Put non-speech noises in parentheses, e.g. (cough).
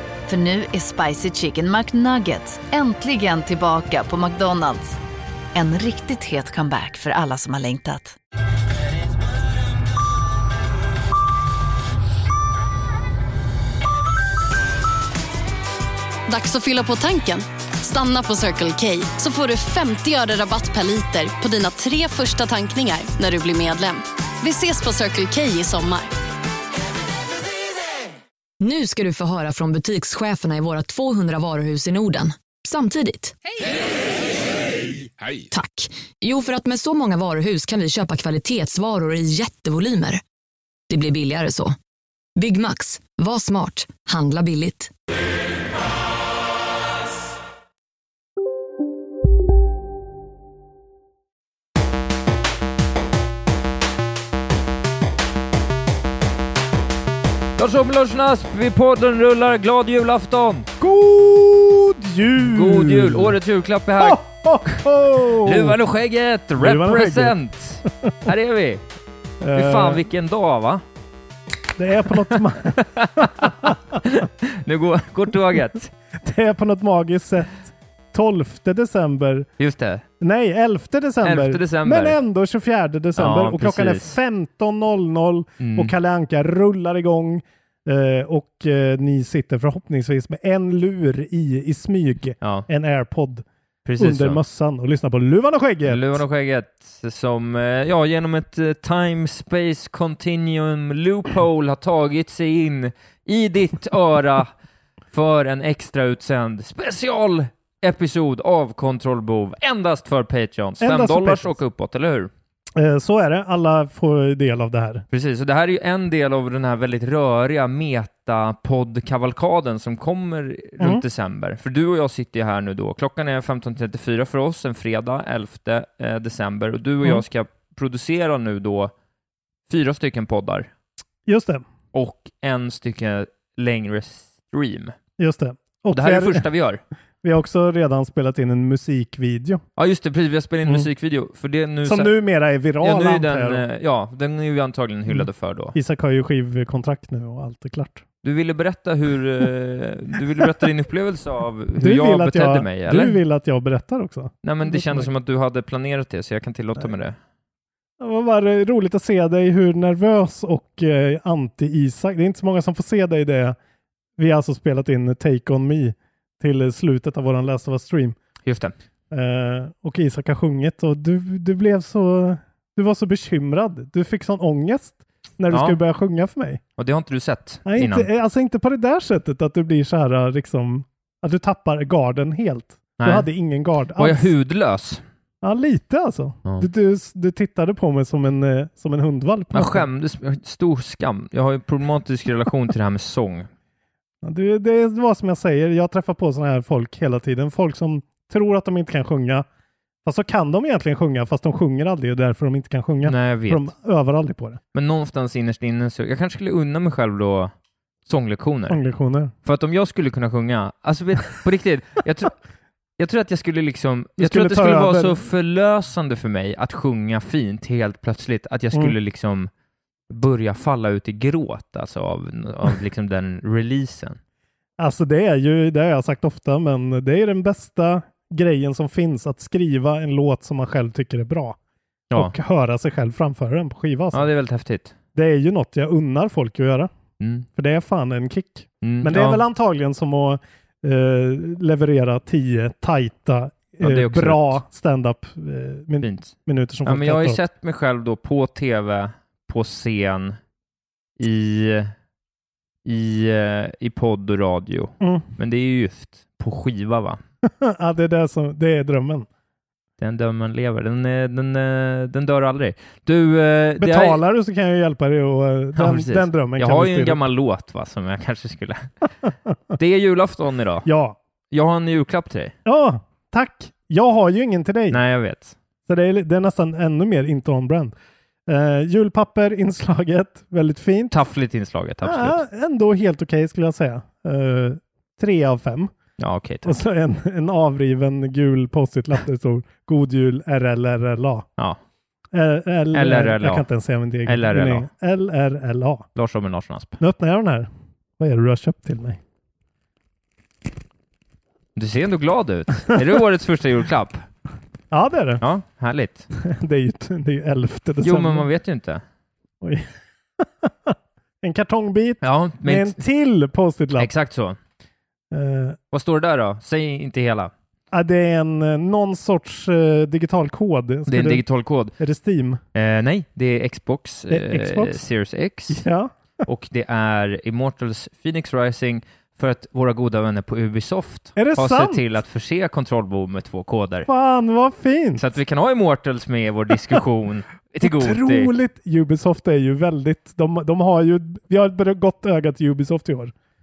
För nu är Spicy Chicken McNuggets äntligen tillbaka på McDonalds. En riktigt het comeback för alla som har längtat. Dags att fylla på tanken. Stanna på Circle K så får du 50 öre rabatt per liter på dina tre första tankningar när du blir medlem. Vi ses på Circle K i sommar. Nu ska du få höra från butikscheferna i våra 200 varuhus i Norden. Samtidigt. Hej! Tack. Jo, för att med så många varuhus kan vi köpa kvalitetsvaror i jättevolymer. Det blir billigare så. Byggmax. Var smart. Handla billigt. Lars-Åke Larsson Asp, vi podden rullar. Glad julafton! God jul! God jul! Årets julklapp är här. Ho, ho, ho! Luvan och skägget, Oh! Luvan och represent! Här är vi! Fy Eh, fan vilken dag va? det, är på något, ma- (laughs) Nu går, går tåget. det är på något magiskt sätt 12 december. Just det. Nej, 11 december. 11 december. Men ändå 24 december. Ja, och klockan precis. är 15.00 Mm. och Kalle Anka rullar igång. Eh, och eh, ni sitter förhoppningsvis med en lur i, i smyg, Ja, en airpod, precis under mössan och lyssnar på Luvan och så. skägget. Luvan och skägget som, eh, ja, genom ett eh, time space continuum loophole har tagit sig in i (laughs) ditt öra för en extra utsänd special episod av Kontrollbov endast för Patreons. 5 Endast för dollars Patreons. och uppåt, eller hur? Eh, så är det. Alla får del av det här. Precis, och det här är ju en del av den här väldigt röriga metapoddkavalkaden som kommer Mm. runt december. För du och jag sitter ju här nu då. Klockan är 15.34 för oss, en fredag 11 eh, december, och du och Mm. jag ska producera nu då fyra stycken poddar Just det. och en stycken längre stream. Just det. Och Och det här är vi, har, första vi gör. vi har också redan spelat in en musikvideo Ja, just det, precis. Vi har spelat in Mm. musikvideo. För det är nu som så- numera är viral ja, nu är antar jag den, då. eh, ja, den är ju antagligen Mm. hyllade för då. Isak har ju skivkontrakt nu och allt är klart. Du ville berätta hur, eh, du ville berätta din upplevelse av hur Du jag vill att betedde jag, mig, eller? du vill Mm. att jag berättar också. Nej men det Det kändes tror som att du hade planerat det, så jag kan tillåta mig det. Det var bara roligt att se dig hur nervös och eh, anti-Isak. Det är inte så många som får se dig det. Vi har alltså spelat in Take On Me till eh, slutet av våran Last of Us stream. Just det. Eh, och Isak har sjungit och du, du blev så... Du var så bekymrad. Du fick sån ångest när du Ja. skulle börja sjunga för mig. Och det har inte du sett Nej, innan? inte, alltså inte på det där sättet att du blir så här liksom, att du tappar garden helt. Du Nej. hade ingen gard Var jag alls. hudlös? ja, lite alltså. Ja. Du, du, du tittade på mig som en, eh, som en hundvalp. Jag skämdes, jag har stor skam. Jag har ju en problematisk relation till det här med sång. Ja, Du, det var som jag säger, jag träffar på sådana här folk hela tiden. Folk som tror att de inte kan sjunga, fast så kan de egentligen sjunga, fast de sjunger aldrig och därför de inte kan sjunga. Nej, jag För vet. de övar aldrig på det. Men någonstans innerst inne så, jag kanske skulle unna mig själv då sånglektioner. Sånglektioner. För att om jag skulle kunna sjunga, alltså vet- på riktigt, jag, tror jag tror att jag skulle liksom, jag tror skulle att det ta skulle vara över. så förlösande för mig att sjunga fint helt plötsligt, att jag Mm. skulle liksom börja falla ut i gråt alltså av, av liksom den releasen. Alltså det är ju, det har jag sagt ofta, men det är den bästa grejen som finns, att skriva en låt som man själv tycker är bra. Ja, och höra sig själv framföra den på skiva. Alltså. ja det är väldigt häftigt. Det är ju något jag unnar folk att göra, Mm. för det är fan en kick. Mm. Men det ja. är väl antagligen som att eh, leverera tio tajta, Ja, det är eh, också bra standup-minuter fint. som Ja, folk men jag har ju kan ta upp. sett mig själv då på tv, på scen, i, i, eh, i podd och radio. Mm. Men det är ju just på skiva va? ja, det, är det, som, det är drömmen. Den dömen lever. Den, eh, den, eh, den dör aldrig. Du, eh, det är- Betalar du så kan jag hjälpa dig och eh, Ja, den, precis. den drömmen jag kan har vi ju en styra. gammal låt va, som jag (laughs) kanske skulle... (laughs) det är julafton idag. Ja. Jag har en julklapp till dig. ja, tack. Jag har ju ingen till dig. Nej, jag vet. Så det är, det är nästan ännu mer inte on-brand. Eh, julpapper, inslaget, väldigt fint. Taffligt inslaget, absolut. Ja, ändå helt okej skulle jag säga. Eh, tre av fem. Ja, okej. tack. Och så en, en avriven gul post-it-lapp där det står God Jul RLRLA. ja. LRLA. LRLA. Jag kan inte ens säga min egen. LRLA. min egen. LRLA. Lars Robin Larsson Asp. Nu öppnar jag den här. Vad är det du har köpt till mig? Du ser ändå glad ut. Är det årets första julklapp? Ja, det är det. Ja, härligt. Det är ju, det är ju 11 december. Jo, men man vet ju inte. Oj. en kartongbit Ja, med men en till post-it-lapp. exakt så. Eh, Vad står det där då? Säg inte hela. ja, det är en, eh, någon sorts eh, digital kod. Det är Skulle- en digital kod. är det (laughs) Steam? Eh, nej, det är Xbox, Det är eh, Xbox. Series X (laughs) Ja. och det är Immortals Phoenix Rising för att våra goda vänner på Ubisoft Är det har sant? sett till att förse kontrollbord med två koder. Fan vad fint! Så att vi kan ha Immortals med i vår (laughs) diskussion till god tid. Otroligt! Ubisoft är ju väldigt... De, de har ju... Vi har ett bra- gott öga till Ubisoft i år.